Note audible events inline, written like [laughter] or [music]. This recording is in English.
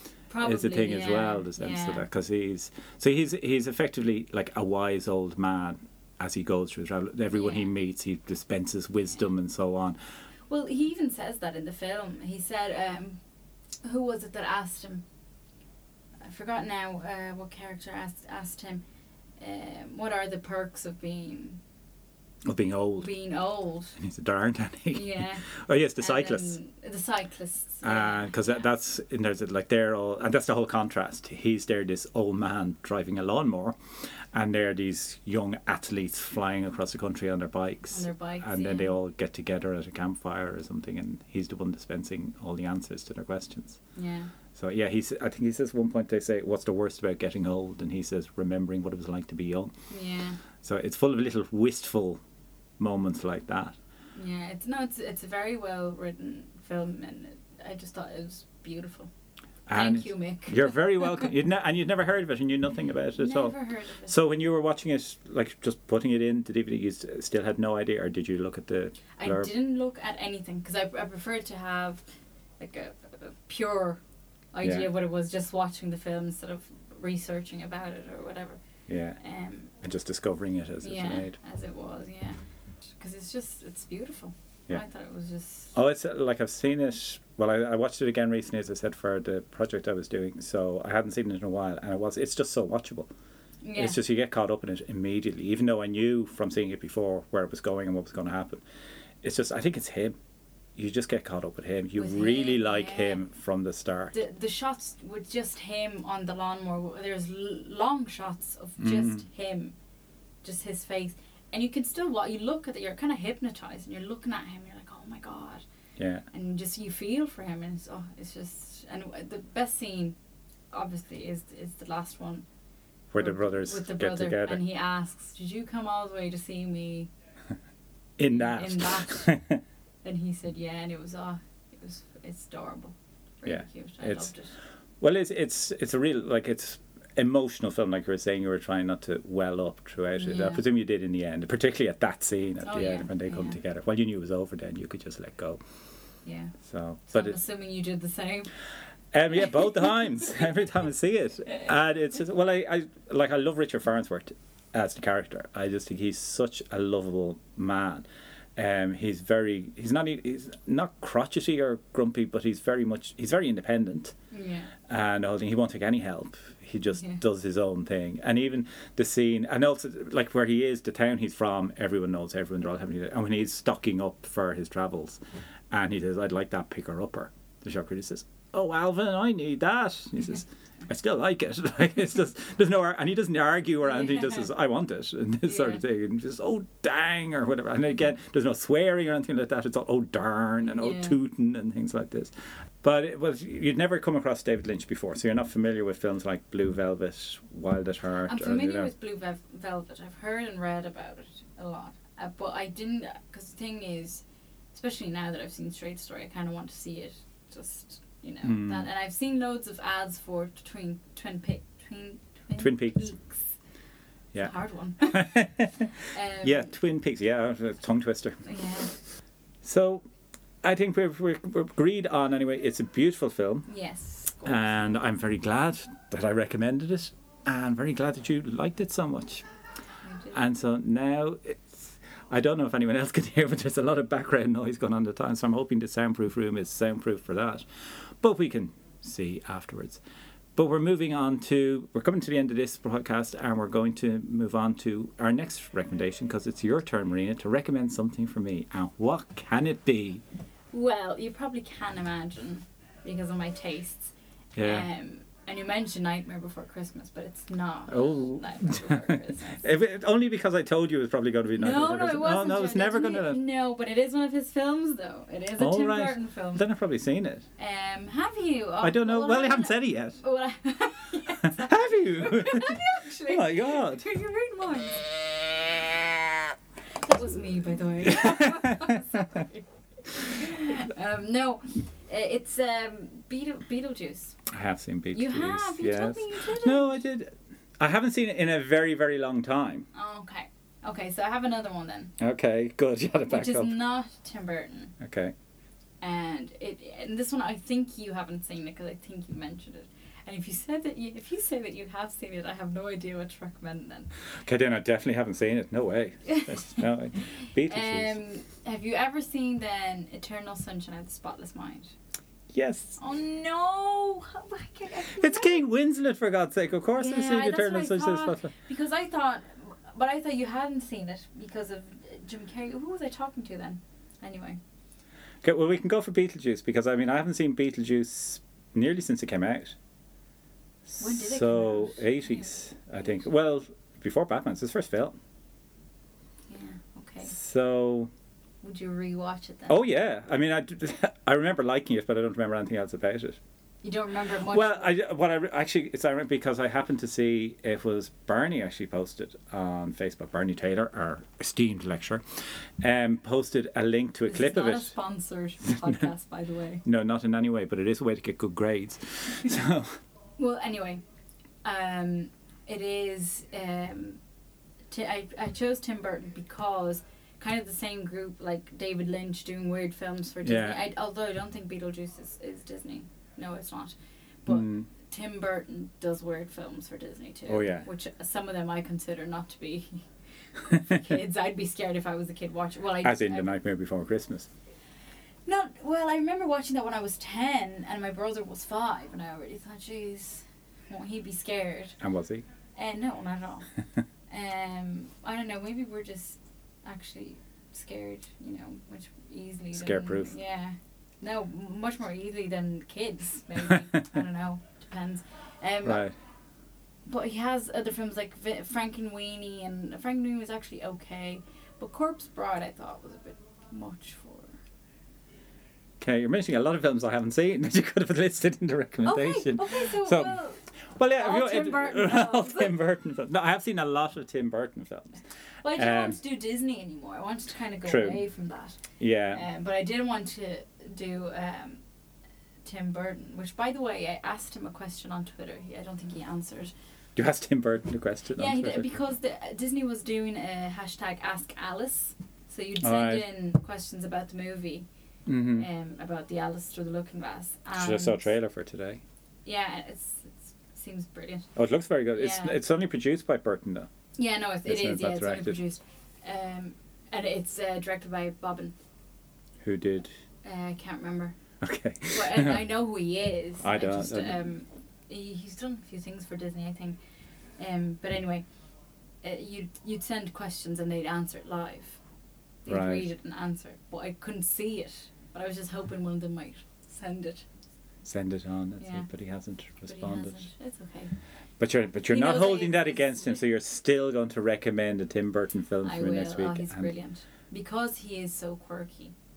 Probably is the thing as yeah, well, the sense yeah. of that, because he's so he's he's effectively like a wise old man as he goes through his travel. Everyone he Yeah. meets, he dispenses wisdom and so on. Well, he even says that in the film. He said, um, "Who was it that asked him?" I forgot now uh, what character asked asked him. Um, what are the perks of being Of being old, [laughs] being old? and he's a darn, and he. Yeah, Oh yes, the and cyclists. then the cyclists. yeah. because that, that's and there's like they're all and that's the whole contrast he's there this old man driving a lawnmower and they're these young athletes flying across the country on their bikes On their bikes, Ah, and then yeah. they all get together at a campfire or something and he's the one dispensing all the answers to their questions yeah, so yeah he's i think he says at one point they say what's the worst about getting old and he says remembering what it was like to be young yeah, so it's full of little wistful moments like that yeah. It's no, it's it's a very well written film, and it, I just thought it was beautiful. and Thank you, Mick. [laughs] you're very welcome you'd ne- and you'd never heard of it and knew nothing about it at Never all heard of it. So when you were watching it, like just putting it in the DVD, you s- still had no idea, or did you look at the I blurb? didn't look at anything because I, I prefer to have like a, a pure idea Yeah. of what it was just watching the film instead of researching about it or whatever. Yeah, Um, and just discovering it as it's yeah, made. as it was, yeah. Because it's just it's beautiful. Yeah. I thought it was just Oh, it's uh, like I've seen it. Well, I, I watched it again recently, as I said, for the project I was doing. So I hadn't seen it in a while, and it was. It's just so watchable. yeah. It's just you get caught up in it immediately, even though I knew from seeing it before where it was going and what was going to happen. It's just I think it's him. You just get caught up with him. You With really him, like yeah. him from the start. the, the shots with just him on the lawnmower there's l- long shots of Mm-hmm. just him just his face and you can still what you look at it you're kind of hypnotized and you're looking at him you're like oh my god yeah. and just you feel for him and it's, oh, it's just and w- the best scene obviously is is the last one Where the brothers with the get brother together. and he asks did you come all the way to see me in that. [laughs] in that. and he said yeah and it was oh it was it's adorable really Yeah, cute I it's- loved it Well, it's it's it's a real like it's emotional film. Like you were saying, you were trying not to well up throughout it. I Yeah. presume you did in the end, particularly at that scene at Oh, the yeah, end when they come yeah. together. Well, you knew it was over then. You could just let go. yeah So, so but I'm it's assuming you did the same um, yeah, [laughs] both times. [laughs] Every time I see it, and it's just, well, I, I like I love Richard Farnsworth as the character. I just think he's such a lovable man. Um, he's very he's not e, he's not crotchety or grumpy, but he's very much he's very independent. yeah and all, he won't take any help. He just Yeah. does his own thing. And even the scene, and also like where he is, the town he's from, everyone knows everyone. They're all having. And when he's stocking up for his travels, and he says, "I'd like that picker upper," the shop critic says, "Oh, Alvin, I need that." He says. I still like it. [laughs] Like it's just there's no, ar- and he doesn't argue or anything. He just says, "I want it," and this sort of Yeah. thing, and just oh dang or whatever. And again, there's no swearing or anything like that. It's all oh darn and oh Yeah. tootin and things like this. But it was you'd never come across David Lynch before, so you're not familiar with films like Blue Velvet, Wild at Heart. I'm or, you familiar know. with Blue Vel- Velvet. I've heard and read about it a lot, uh, but I didn't. Because the thing is, especially now that I've seen Straight Story, I kind of want to see it. Just you know Mm. that, and I've seen loads of ads for it Twin Twin Pe- Twin Twin, Twin Peaks. Yeah. Hard [laughs] one. um, yeah, Twin Peaks. Yeah, tongue twister. Yeah. So I think we're, we're, we're agreed on anyway. It's a beautiful film, Yes. gorgeous. and I'm very glad that I recommended it, and very glad that you liked it so much. I do. And so now it's. I don't know if anyone else can hear, [laughs] but there's a lot of background noise going on at the time. So I'm hoping the soundproof room is soundproof for that. But we can see afterwards. But we're moving on to. We're coming to the end of this broadcast and we're going to move on to our next recommendation because it's your turn, Marina, to recommend something for me. And what can it be? Well, you probably can imagine because of my tastes. Yeah. Um, and you mentioned Nightmare Before Christmas, but it's not. Oh. Nightmare [laughs] Before Christmas. If it, only because I told you it was probably going to be Oh, No, no, it wasn't. No, no, it's Jordan. never Didn't going it? to. No, but it is one of his films, though. It is a All Tim right. Burton film. Then I've probably seen it. Um, have you? Oh, I don't know. Well, I haven't said it yet. [laughs] Well, I- yes, Have [laughs] you? actually. oh my god. Did you read mine? That was me, by the way. [laughs] um, no, i- it's um, Beetle- Beetlejuice. I have seen Beetlejuice. You have. You told me you did it. No, I did. I haven't seen it in a very, very long time. Oh, okay. Okay, so I have another one then, Okay, good. [laughs] You had it back which is up. not Tim Burton, Okay. and it. And this one, I think you haven't seen it because I think you mentioned it. And if you said that, you, if you say that you have seen it, I have no idea what to recommend then. Okay, then I definitely haven't seen it. No way. [laughs] There's no way. Beetlejuice. Um, have you ever seen then Eternal Sunshine of the Spotless Mind? yes. Oh no! How- I can't- I can't- It's Kate Winslet, for God's sake. Of course I'm Yeah, seeing that's Eternal what I Sunshine thought. of the Spotless- Because I thought, but I thought you hadn't seen it because of Jim Carrey. Who was I talking to then? Anyway, Okay, well, we can go for Beetlejuice because, I mean, I haven't seen Beetlejuice nearly since it came out. When did it so, come out? 80s, I think. Well, before Batman. It's his first film. yeah, okay. So, Would you rewatch it then? oh yeah. I mean, I, d- [laughs] I remember liking it, but I don't remember anything else about it. You don't remember much. Well, I, what I re- actually it's ironic because I happened to see it was Barney actually posted on Facebook. Barney Taylor, our esteemed lecturer, um, posted a link to a This is clip of not it. a sponsored podcast, by the way. no, not in any way, but it is a way to get good grades. [laughs] so Well, anyway, um, it is. Um, t- I, I chose Tim Burton because kind of the same group like David Lynch doing weird films for Disney. Yeah. I, although I don't think Beetlejuice is, is Disney. No, it's not. But mm, Tim Burton does weird films for Disney too. Oh, yeah. Which some of them I consider not [laughs] to be for kids. I'd be scared if I was a kid watching. Well, I as in I- the Nightmare Before Christmas. Not well. I remember watching that when I was ten, and my brother was five, and I already thought, "Jeez, won't he be scared?" And was [laughs] he? Uh, no, not at all. um, I don't know. Maybe we're just actually scared, you know, much easily. than- Scare-proof. Yeah. No, m- much more easily than [laughs] kids. Maybe I don't know. Depends. Um, Right. But he has other films like v- Frankenweenie, and Frankenweenie was actually okay, but Corpse Bride I thought was a bit much for. Okay, you're mentioning a lot of films I haven't seen [laughs] that you could have listed in the Okay. recommendation. Okay. So. So- Well, well, yeah, if Oh, All you- Tim if- Burton [laughs] all films. Tim Burton films. No, I have seen a lot of Tim Burton films. well, I didn't um, want to do Disney anymore. I wanted to kind of go True. away from that. Yeah. Um, but I did want to do um, Tim Burton, which, by the way, I asked him a question on Twitter. He, I don't think he answered. You asked Tim Burton the question. yeah, on he Twitter. did, because the, Disney was doing a hashtag Ask Alice. So you'd send Alright. in questions about the movie, Mm-hmm. um, about the Alice through the Looking Glass. Should have saw a and- trailer for today. Yeah, it's, it's seems brilliant. Oh, it looks very good. It's Yeah. it's only produced by Burton though. Yeah, no, it's, It's it not is. Yeah, it's only directed. produced, um, and it's uh, directed by Bobbin. Who did? [laughs] Uh, I can't remember. Okay. Well, I, I know who he is. I don't- Just, I don't- um, he, he's done a few things for Disney, I think. Um, but anyway, uh, you'd you'd send questions and they'd answer it live. They'd Right. read it and answer, it, but I couldn't see it. But I was just hoping one of them might send it. [laughs] Send it on. That's Yeah. it. But he hasn't But he responded. hasn't. It's okay. But you're but you're He not knows that holding it- that it's- against him, so you're still going to recommend a Tim Burton film I for me will. next week. Um, oh, he's and- brilliant because he is so quirky.